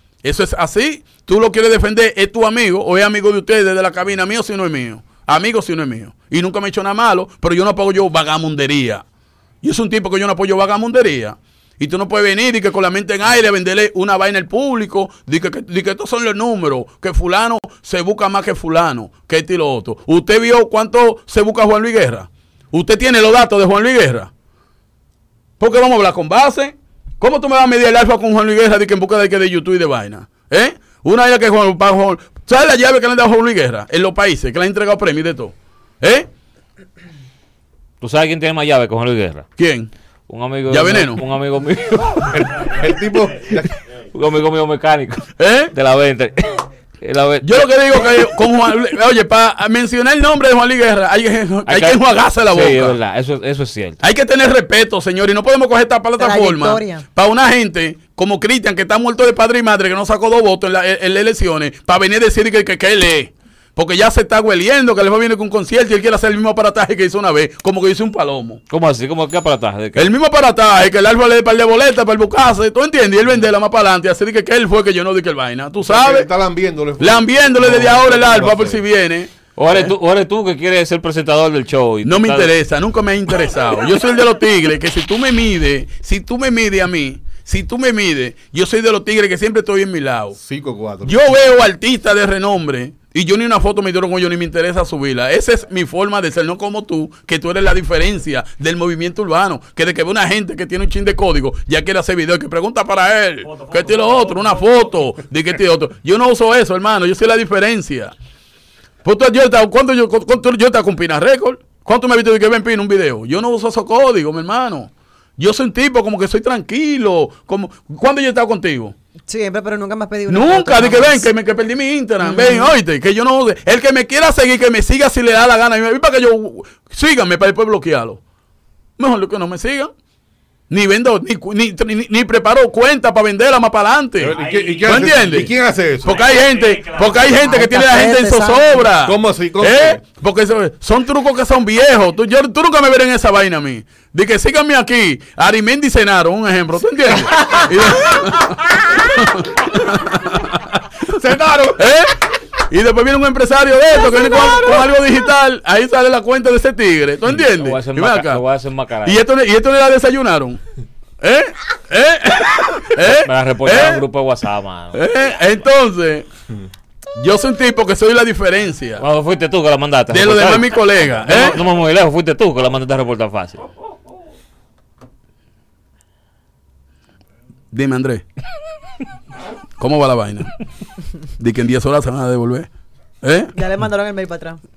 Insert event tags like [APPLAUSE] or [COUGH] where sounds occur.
Eso es así. Tú lo quieres defender, es tu amigo o es amigo de ustedes desde la cabina, mío si no es mío. Amigo si no es mío. Y nunca me he hecho nada malo, pero yo no apoyo yo vagamundería. Y es un tipo que yo no apoyo vagamundería. Y tú no puedes venir y que con la mente en aire venderle una vaina al público, de que, de que estos son los números, que fulano se busca más que fulano, que este y lo otro. ¿Usted vio cuánto se busca Juan Luis Guerra? ¿Usted tiene los datos de Juan Luis Guerra? Porque vamos a hablar con base. ¿Cómo tú me vas a medir el alfa con Juan Luis Guerra de que en busca de, que de YouTube y de vaina? ¿Eh? Una idea que Juan, Juan- ¿Sabes la llave que le han dado a Juan Luis Guerra en los países que le han entregado premios y de todo? ¿Eh? ¿Tú sabes quién tiene más llave con Juan Luis Guerra? ¿Quién? Un amigo ¿Ya veneno? Un amigo mío. [LAUGHS] El tipo. un amigo mío mecánico. ¿Eh? De la venta. Venta. Yo lo que digo que con Juan Luis- oye, para mencionar el nombre de Juan Luis Guerra, hay, que- hay que enjuagarse la boca. Sí, es verdad. Eso, eso es cierto. Hay que tener respeto, señor, y no podemos coger esta plataforma para una gente como Cristian que está muerto de padre y madre, que no sacó dos votos en, la- en- en las elecciones, para venir a decir que, que, que él es. Porque ya se está hueliendo, que le va a venir con un concierto y él quiere hacer el mismo aparataje que hizo una vez, como que hizo un palomo. ¿Cómo así? ¿Cómo qué aparataje? ¿De qué? El mismo aparataje, que el árbol le dé par de boletas para el bucase, ¿tú entiendes? Y él vende la más para adelante, así de que, que él fue que yo no di que el vaina. ¿Tú sabes? Está lambiéndole. Lambiéndole desde No, ahora el no sé. por si viene. ¿O eres, tú, o eres tú que quieres ser presentador del show? y No me interesa, nunca me ha interesado. Yo soy el de los tigres, que si tú me mides, si tú me mides a mí, si tú me mides, yo soy de los tigres que siempre estoy en mi lado. 5-4. Yo veo artistas de renombre y yo ni una foto me dieron con ellos ni me interesa subirla. Esa es mi forma de ser, no como tú, que tú eres la diferencia del movimiento urbano. Que de que ve una gente que tiene un chin de código, ya quiere hacer video que pregunta para él, que tiene lo otro, una foto, de que tiene otro. Yo no uso eso, hermano, yo soy la diferencia. Pues tú- yo ¿Cuánto yo, cu- cuánto yo con Pina Record? ¿Cuánto me has visto de que ven Pina un video? Yo no uso esos códigos, mi hermano. Yo soy un tipo como que soy tranquilo. Como, ¿Cuándo yo he estado contigo? Siempre, pero nunca me has pedido una Nunca, de que ven, que, me, que perdí mi Instagram. Ven, oíste, que yo no. El que me quiera seguir, que me siga si le da la gana. Y para que yo. Síganme para después bloquearlo. Mejor que no me sigan. Ni vendo, ni, cu- ni, ni, ni preparo cuenta para venderla más para adelante. ¿Y qué- y qué ¿Tú hace- entiendes? ¿Y quién hace eso? Porque hay gente, porque hay gente que tiene la gente en zozobra. ¿Cómo así? ¿Cómo ¿Eh? así? Porque son trucos que son viejos. Tú, yo, tú nunca me verás en esa vaina a mí. De que síganme aquí. Arimendi Cenaro, un ejemplo. ¿Tú entiendes? [LAUGHS] ¡Sentaron! ¿Eh? Y después viene un empresario de esto que viene con, con algo digital. Ahí sale la cuenta de ese tigre. ¿Tú entiendes? Lo voy a hacer Y acá. lo voy a hacer. Y esto, y esto le la desayunaron. ¿Eh? ¿Eh? [LAUGHS] ¿Eh? Me la reportaron ¿Eh? un grupo de WhatsApp, mano. ¿Eh? Entonces, yo soy un tipo que soy la diferencia Bueno, fuiste tú que la mandaste. de reportar. demás mis colegas. No, ¿eh? no, no me muy lejos, fuiste tú que la mandaste a reportar fácil. Dime, Andrés. ¿Cómo va la vaina? Di que en 10 horas se van a devolver. ¿Eh? Ya le mandaron el mail para atrás.